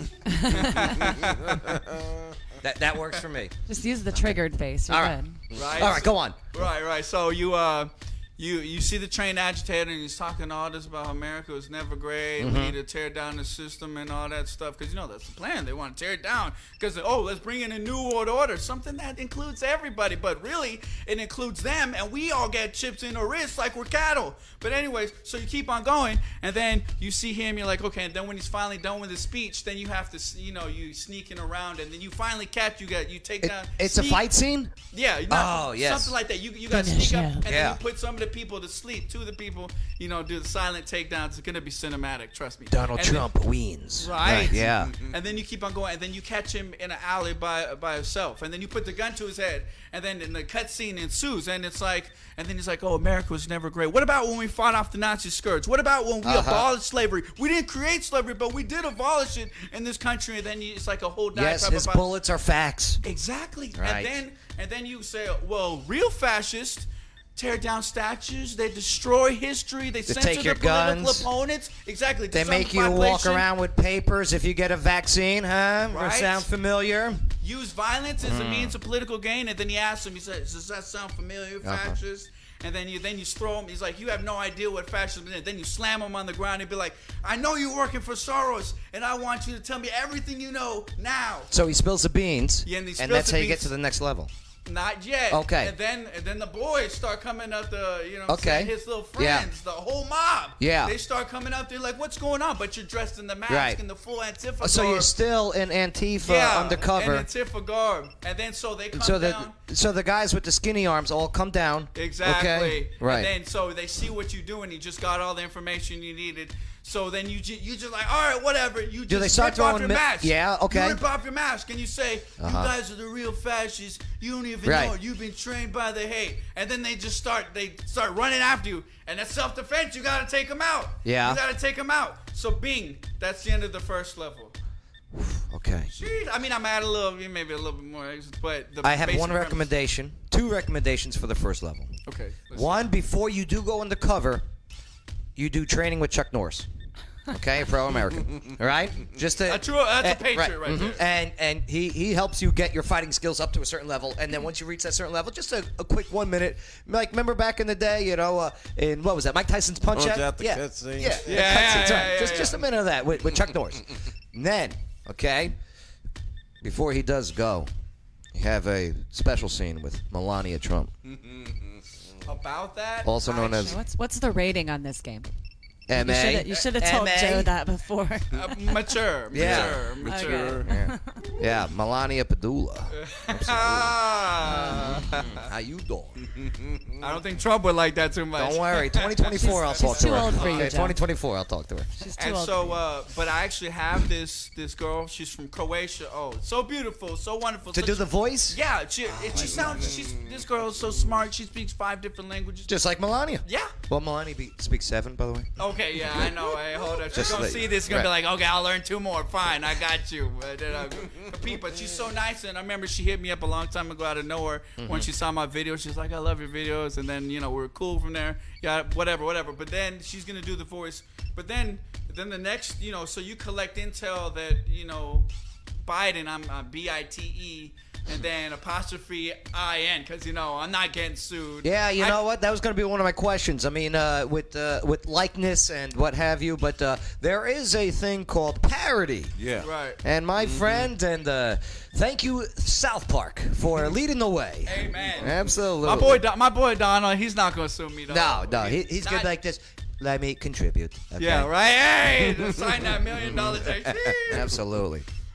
that that works for me. Just use the triggered face. You're All right. good. right? All right, go on. Right, right. So you uh you you see the trained agitator and he's talking all this about how America was never great. Mm-hmm. We need to tear down the system and all that stuff because you know that's the plan. They want to tear it down because oh let's bring in a new world order, something that includes everybody, but really it includes them and we all get chips in our wrists like we're cattle. But anyways, so you keep on going and then you see him, you're like okay. And then when he's finally done with his speech, then you have to s- you know you sneaking around and then you finally catch you got you take It- down. it's a sneak- fight scene? yeah. you Oh, yes. Something like that. You you got to Finish sneak up him. and Yeah. then you put some of the people to sleep. Two of the people, you know, do the silent takedowns. It's gonna be cinematic. Trust me. Donald And then- Trump wins. Right. Yeah. And then you keep on going, and then you catch him in an alley by by himself, and then you put the gun to his head, and then and the cutscene ensues, and it's like, and then he's like, "Oh, America was never great. What about when we fought off the Nazi scourge? What about when we Uh-huh. abolished slavery? We didn't create slavery, but we did abolish it in this country." And then you, it's like a whole Yes, diatribe his about- bullets are facts. Exactly. Right. And then and then you say, well, real fascists tear down statues, they destroy history, they, censor take your their political guns. opponents. Exactly. They disarm make the you walk population, around with papers if you get a vaccine, huh? Right. Sound familiar? Use violence as Mm. a means of political gain. And then he asks him, he says, does that sound familiar, Uh-huh. fascist? And then you then you throw him. He's like, you have no idea what fascism is. Then you slam him on the ground and be like, I know you're working for Soros, and I want you to tell me everything you know now. So he spills the beans, Yeah, and he and spills that's the how you get beans. to the next level. Not yet. Okay. And then and then the boys start coming up the you know what I'm Okay. saying, his little Yeah. friends, the whole mob. Yeah. They start coming up. They're like, what's going on? But you're dressed in the mask Right. and the full Antifa. So you're garb. still in Antifa yeah, undercover. And Antifa garb. And then so they come so the down. so the guys with the skinny arms all come down. Exactly. Okay. And Right. then so they see what you do, and you just got all the information you needed. So then you ju- you just like, all right, whatever. You just they start rip off throwing your ma- mask. Yeah, okay. Uh-huh. You rip off your mask and you say, you guys are the real fascists. You don't even Right. know. You've been trained by the hate. And then they just start they start running after you, and that's self defense. You gotta take them out. Yeah. You gotta take them out. So Bing, that's the end of the first level. okay. Jeez, I mean, I'm at a little, maybe a little bit more, but the I have basic one premise- recommendation. Two recommendations for the first level. Okay. let's- One, before you do go undercover, you do training with Chuck Norris. Okay, a pro American. All right? Just to, A true- that's a eh, patriot right mhm. there. And and he, he helps you get your fighting skills up to a certain level. And then once you reach that certain level, just a, a quick one minute. Like remember back in the day, you know, uh, in what was that? Mike Tyson's punch Punch out. Out, the yeah. cutscenes. yeah, the Yeah, yeah, cutscenes, yeah, right. yeah, just yeah. just a minute of that with, with Chuck Norris. And then, okay, before he does go, you have a special scene with Melania Trump, About that. also known I as What's what's the rating on this game? You MA. shoulda- You should have told MA. Joe that before. Uh, mature, mature, Yeah. mature. Yeah, Melania Padula. Ah, How you doing? I don't think Trump would like that too much. Don't worry. 2024, I'll She's- talk she's to too her. old for you, Okay, Jeff. 2024, I'll talk to her. She's too And old. so, uh, but I actually have this this girl. She's from Croatia. Oh, so beautiful, so wonderful. To such- do the voice? yeah, she it, she sounds. She's this girl is so smart. She speaks five different languages. Just like Melania. yeah. Well, Melania be, speaks seven, by the way. Okay. Yeah, I know. Hey, hold up. She's Just gonna like- see this. Gonna be right. like, okay, I'll learn two more. Fine, I got you. But then I compete. But she's so nice, and I remember she hit me up a long time ago out of nowhere Mm-hmm. when she saw my video. She's like, I love your videos, and then you know we were cool from there. Yeah, whatever, whatever. But then she's gonna do the voice. But then, then the next, you know, so you collect intel that you know Biden, I'm uh, B I T E. And then apostrophe I N, because you know I'm not getting sued. Yeah, you I- know what? That was going to be one of my questions. I mean, uh, with uh, with likeness and what have you, but uh, there is a thing called parody. Yeah. Right. And my friend, and uh, thank you, South Park, for leading the way. Amen. Absolutely. My boy, Don, my boy Donald, he's not gonna sue me. Though. No, no, he, he's good not- like this. Let me contribute. okay? Yeah, right. Hey, sign that million dollar check. Jeez. Absolutely.